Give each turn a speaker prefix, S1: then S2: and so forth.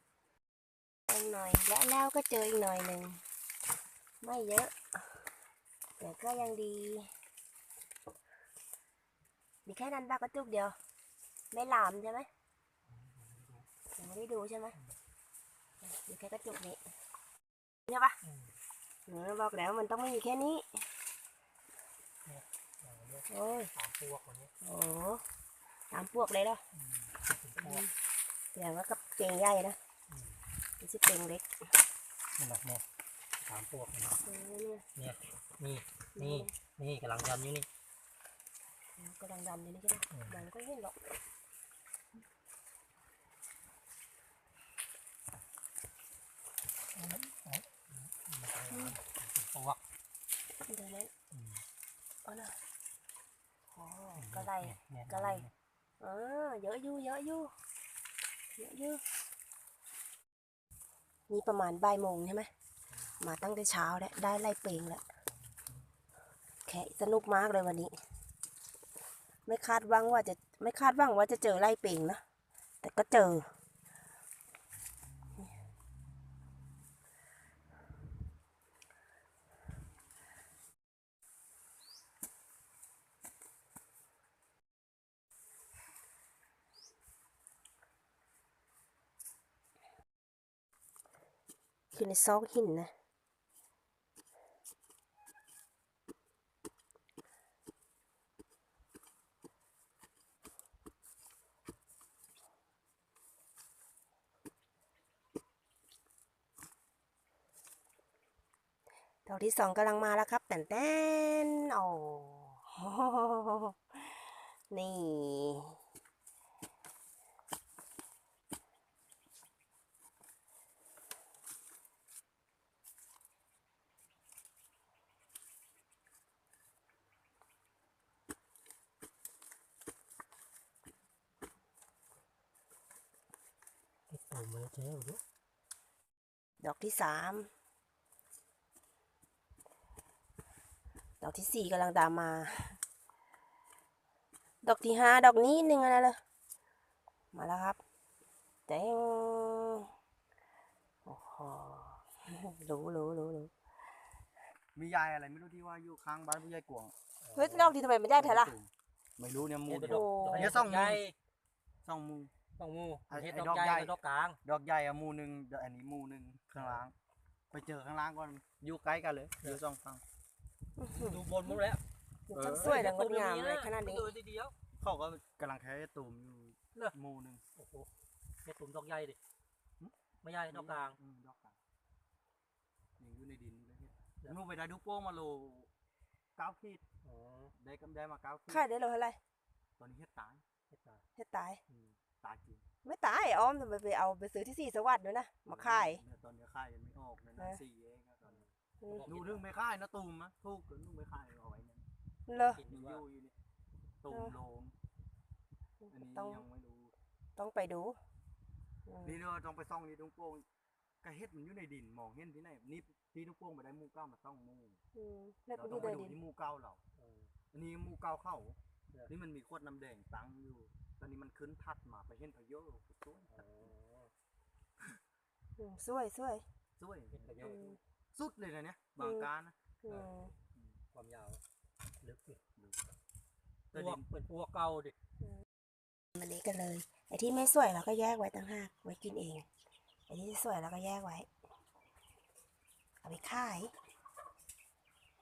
S1: อีกหน่อย และแล้วก็เจออีกหน่อยหนึ่ง ไม่เยอะแต่ก็ยังดี มีแค่นั้นปะกระจุกเดียว ไม่หลามใช่ไหมยังไม่ได้ดูใช่ไหมมีแค่กระจุกนี้ใช่ปะหนูบอกแล้วมันต้องไม่มีแค่นี้โอ้ย
S2: สามพวกวันนี้
S1: โอ้สามพวกเลยเหรอ
S2: เป็นพวก
S1: แสดงว่ากับเก่งใหญ่นะไม่ใช่เก่งเล็ก
S2: นี่แบบเนี่ยสามพวกวันนี้
S1: เออเนี่ย
S2: เนี่ยนี่นี่นี่กำลังยำอยู่นี่
S1: ก็ดังดำอยู่นี่ใช่ไหม
S2: อืม
S1: มองก็เห็นหรอก
S2: พวก
S1: เดี๋ยวนั้น
S2: อืม
S1: อ๋อนะอ๋อก็ไร
S2: เนี่ยเนี่ย
S1: ก็ไรเออเยอะอยู่เยอะอยู่เยอะอยู่นี่ประมาณบ่ายโมงใช่ไหมมาตั้งแต่เช้าแล้วได้ไล่เปลงแล้วแขะสนุกมากเลยวันนี้ ไม่คาดหวังว่าจะไม่คาดหวังว่าจะเจอไล่เปลงนะแต่ก็เจอ คือในซอกหินนะ ดอกที่สองกำลังมาแล้วครับ แต่นแต้นโอ้นี่
S2: ติดตัวมือเจ๊ ดู
S1: ดอกที่สาม ดอกที่สี่กำลังตามมา ดอกที่ห้าดอกนี้หนึ่งอะไรเลยมาแล้วครับแจ้งโอ้โหรู้รู้รู้รู้
S3: มียายอะไรไม่รู้ที่ว่าอยู่ข้างบ้านผู้ใหญ่กวง
S1: เฮ้ยดอกที่ทำไมไม่ได้เธอล่ะ
S3: ไม่รู้เนี่ยมู
S2: เนี่ย
S3: เดียว
S2: ดอก
S1: โอ้
S3: เนี่ยส่อง
S2: ใหญ่
S3: สองมู
S2: สองมู
S3: ไอ้
S2: เฮ็ด
S3: ไอ้
S2: ดอก
S3: ดอก
S2: ใหญ่
S3: ใหญ่
S2: กับดอกกลาง
S3: ดอกใหญ่อะมูหนึ่งเดี๋ยวอันนี้มูหนึ่งข้างล่าง ไปเจอข้างล่างก่อนอยู่ใกล้กันเลยอยู่สองฝั่ง
S2: ดูบนมุ้งแล้ว
S1: มันช่างสวยและงดงามเลยขนาดนี้
S2: เออทีเดียว
S3: เขาก็กำลังแค่ตูมอยู่
S2: เหรอ
S3: มูหนึ่ง
S2: โอ้โหเฮ็ดตุ่มดอกใหญ่ดิไม่ใหญ่ดอกกลาง
S3: อืมดอกกลางยังอยู่อยู่ในดินอยู่เลยเฮ็ดหนูไปได้ดูโป้งมาโลเก้าขีด
S2: อ๋อ
S3: ได้กำได้มาเก้าขีด
S1: ขายได้โลเท่าไหร่
S3: ตอนนี้เฮ็ดตาย
S2: เฮ็ดตา
S1: เฮ็ดตาย
S3: อืม ตายจริง
S1: ไม่ตายอ้อมทำไมไปเอาไปซื้อที่สี่สวัสดิ์ด้วยนะมาขาย
S3: เนี่ยตอนนี้ขายยังไม่ออกเลยนะ
S1: เออ
S3: สี่เองอะตอนนี้
S1: อืม
S3: หนูนึงไม่ขายนะตูมนะถูกหนูไม่ขายเอาไว้เนี่ย
S1: เหรอ
S2: คิด
S3: หนู
S2: ดู
S3: อ
S2: ว่า
S3: ยู่อยู่นี่ตูมโลงอันนี้
S1: ต้อง
S3: ยังไม่รู้
S1: ต้องไปดูอืม
S3: นี่เนาะต้องไปซ่องนี่ลุงโป่งกระเฮ็ดมันอยู่ในดินมองเห็นที่ไหนนี่ที่ลุงโป่งไปได้หมู่เก้ามาต้องหมู่
S1: อืมแล้ว
S3: เรา
S1: ก็
S3: ต้
S1: อ
S3: อยู่ง
S1: ใน
S3: ไปดู
S1: ดิน
S3: ที่หมู่เก้าเรา
S2: เออ
S3: อันนี้หมู่เก้าเข้า
S2: เนี่ย
S3: นี่มันมีขวดน้ำแดงตั้งอยู่ ตอนนี้มันขึ้นทัดมาไปเห็นพะโยสวย
S2: อ๋อ
S1: อืมสวยสวย
S3: สวย
S2: เฮ็ดประโย
S1: อื
S2: ชน์
S1: ม
S3: สุดเลยนะเนี่ยบางการนะ
S1: อืม
S2: ความยาวลึกอยู่
S3: แต่
S2: พว
S3: ดิ
S2: ก
S3: น
S2: เป็นพวกเก่าดิ
S1: มันนี้กันเลย ไอ้ที่ไม่สวยเราก็แยกไว้ต่างหากไว้กินเอง ไอ้ที่สวยเราก็แยกไว้ เอาไปขาย